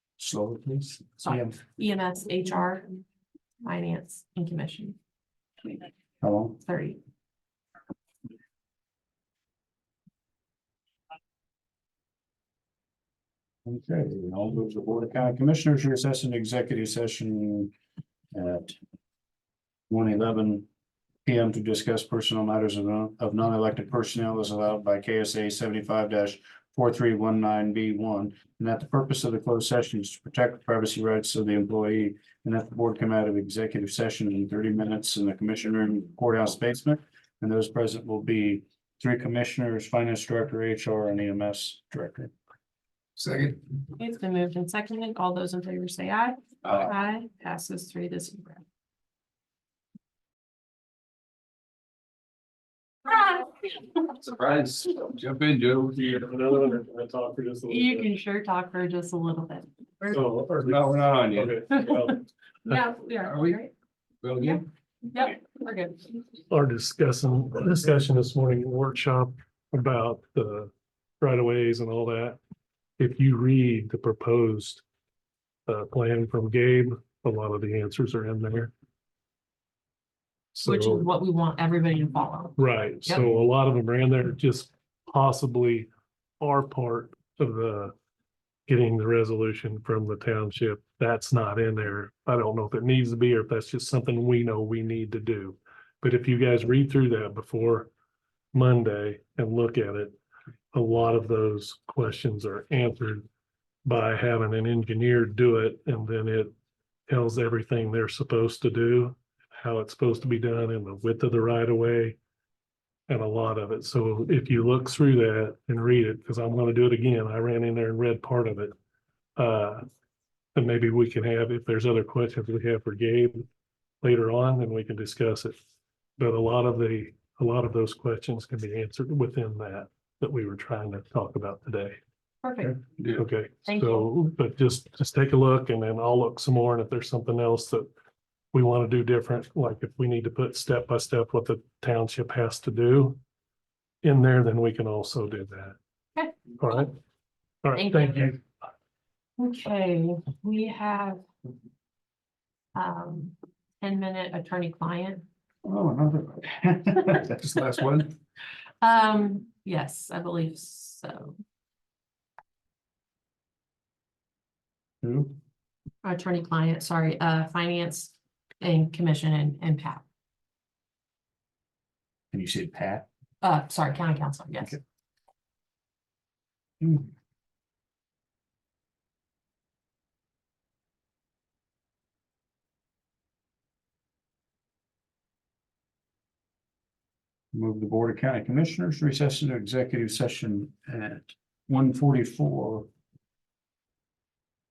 Slow, please. Sorry. Ma'am, EMS, HR, finance and commission, How long? thirty. Okay, I'll move the Board of County Commissioners recess into executive session at one eleven P M to discuss personal matters of non- of non-elected personnel as allowed by K S A seventy-five four three one nine B one. And that the purpose of the closed session is to protect the privacy rights of the employee. And that the board come out of executive session in thirty minutes in the commission room courthouse basement. And those present will be three commissioners, finance director, H R, and E M S director. Second. It's been moved and seconded. All those in favor say aye. Aye. passes three to zero. Surprise, jump in, Joe. You can sure talk for just a little bit. No, we're not on yet. Yeah, we are. Are we- right? Well, again, Yep, we're good. our discussing, discussion this morning at workshop about the right of ways and all that. If you read the proposed uh, plan from Gabe, a lot of the answers are in there. Which is So, what we want everybody to follow. right, so a lot of them are in there, just possibly are part of the getting the resolution from the township. That's not in there. I don't know if it needs to be or if that's just something we know we need to do. But if you guys read through that before Monday and look at it, a lot of those questions are answered by having an engineer do it and then it tells everything they're supposed to do, how it's supposed to be done and the width of the right of way and a lot of it. So if you look through that and read it, because I'm going to do it again, I ran in there and read part of it. Uh, and maybe we can have, if there's other questions we have for Gabe later on, then we can discuss it. But a lot of the, a lot of those questions can be answered within that, that we were trying to talk about today. Perfect. yeah, Okay, Thank so, but just, just take a look and then I'll look some more and if there's something else that we want to do different, like if we need to put step by step what the township has to do in there, then we can also do that. Okay. All right. All right, Thank you. thank you. Okay, we have um, ten minute attorney client. Oh, another. one. That's the last one. Um, yes, I believe so. Who? Attorney client, sorry, uh, finance and commission and, and Pat, And you said Pat? uh, sorry, county council, yes. Okay. Move the Board of County Commissioners recess into executive session at one forty-four